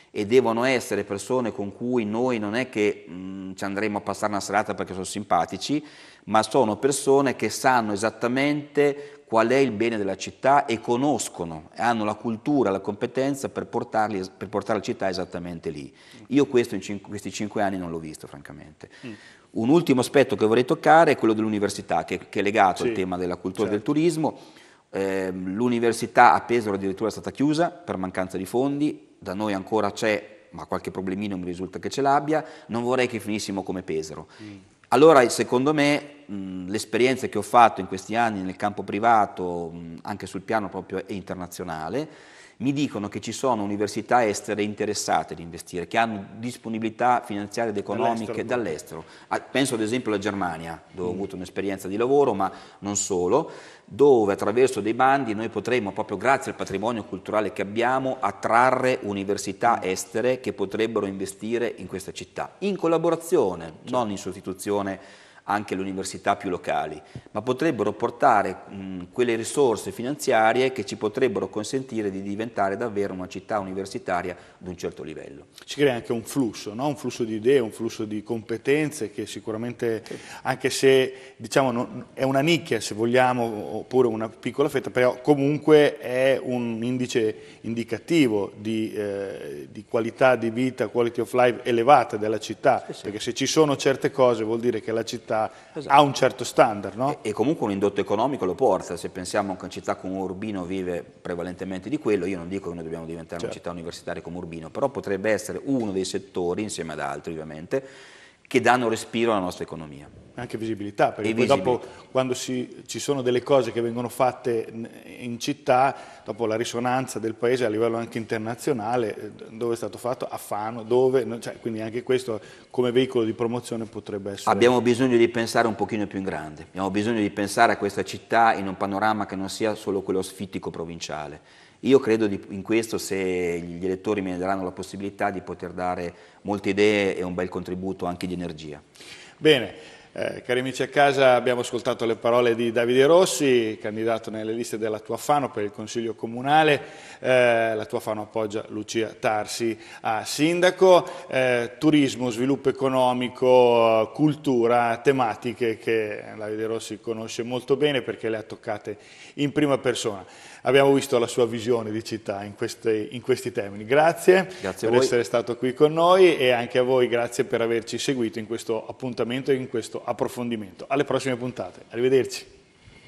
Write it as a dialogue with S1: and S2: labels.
S1: e devono essere persone con cui noi non è che mh, mm, ci andremo a passare una serata perché sono simpatici, ma sono persone che sanno esattamente qual è il bene della città e conoscono, hanno la cultura, la competenza per, portarli, per portare la città esattamente lì. Io questo in cinque, questi cinque anni non l'ho visto, francamente. Mm. Un ultimo aspetto che vorrei toccare è quello dell'università, che, che, è legato sì, al tema della cultura certo. del turismo. Eh, L'università a Pesaro addirittura è stata chiusa per mancanza di fondi, da noi ancora c'è, ma qualche problemino mi risulta che ce l'abbia, non vorrei che finissimo come Pesaro. Mm. Allora, secondo me, l'esperienza che ho fatto in questi anni nel campo privato, mh, anche sul piano proprio internazionale, mi dicono che ci sono università estere interessate ad investire, che hanno disponibilità finanziarie ed economiche dall'estero. Ah, penso ad esempio alla Germania, dove mm. ho avuto un'esperienza di lavoro, ma non solo, dove attraverso dei bandi noi potremo, proprio grazie al patrimonio culturale che abbiamo, attrarre università estere che potrebbero investire in questa città, in collaborazione, certo. non in sostituzione anche le università più locali, ma potrebbero portare mh, quelle risorse finanziarie che ci potrebbero consentire di diventare davvero una città universitaria di un certo livello.
S2: Si crea anche un flusso, no? un flusso di idee, un flusso di competenze che sicuramente, anche se diciamo, non, è una nicchia se vogliamo, oppure una piccola fetta, però comunque è un indice indicativo di, eh, di qualità di vita, quality of life elevata della città, sì, sì. perché se ci sono certe cose vuol dire che la città città esatto. ha un certo standard. No?
S1: E, e, comunque un indotto economico lo porta, se pensiamo che una città come Urbino vive prevalentemente di quello, io non dico che noi dobbiamo diventare certo. una città universitaria come Urbino, però potrebbe essere uno dei settori, insieme ad altri ovviamente, che danno respiro alla nostra economia.
S2: Anche visibilità, perché poi visibilità. dopo quando si, ci sono delle cose che vengono fatte in città, dopo la risonanza del paese a livello anche internazionale, eh, dove è stato fatto, a Fano, dove, cioè, quindi anche questo come veicolo di promozione potrebbe essere...
S1: Abbiamo bisogno di pensare un pochino più in grande, abbiamo bisogno di pensare a questa città in un panorama che non sia solo quello sfittico provinciale io credo di, in questo se gli elettori mi daranno la possibilità di poter dare molte idee e un bel contributo anche di energia.
S2: Bene. Eh, cari amici a casa, abbiamo ascoltato le parole di Davide Rossi, candidato nelle liste della Tua Fano per il Consiglio Comunale. Eh, la Tua Fano appoggia Lucia Tarsi a sindaco. Eh, turismo, sviluppo economico, cultura, tematiche che Davide Rossi conosce molto bene perché le ha toccate in prima persona abbiamo visto la sua visione di città in, queste, in questi termini. Grazie, grazie per essere stato qui con noi e anche a voi grazie per averci seguito in questo appuntamento e in questo approfondimento. Alle prossime puntate. Arrivederci.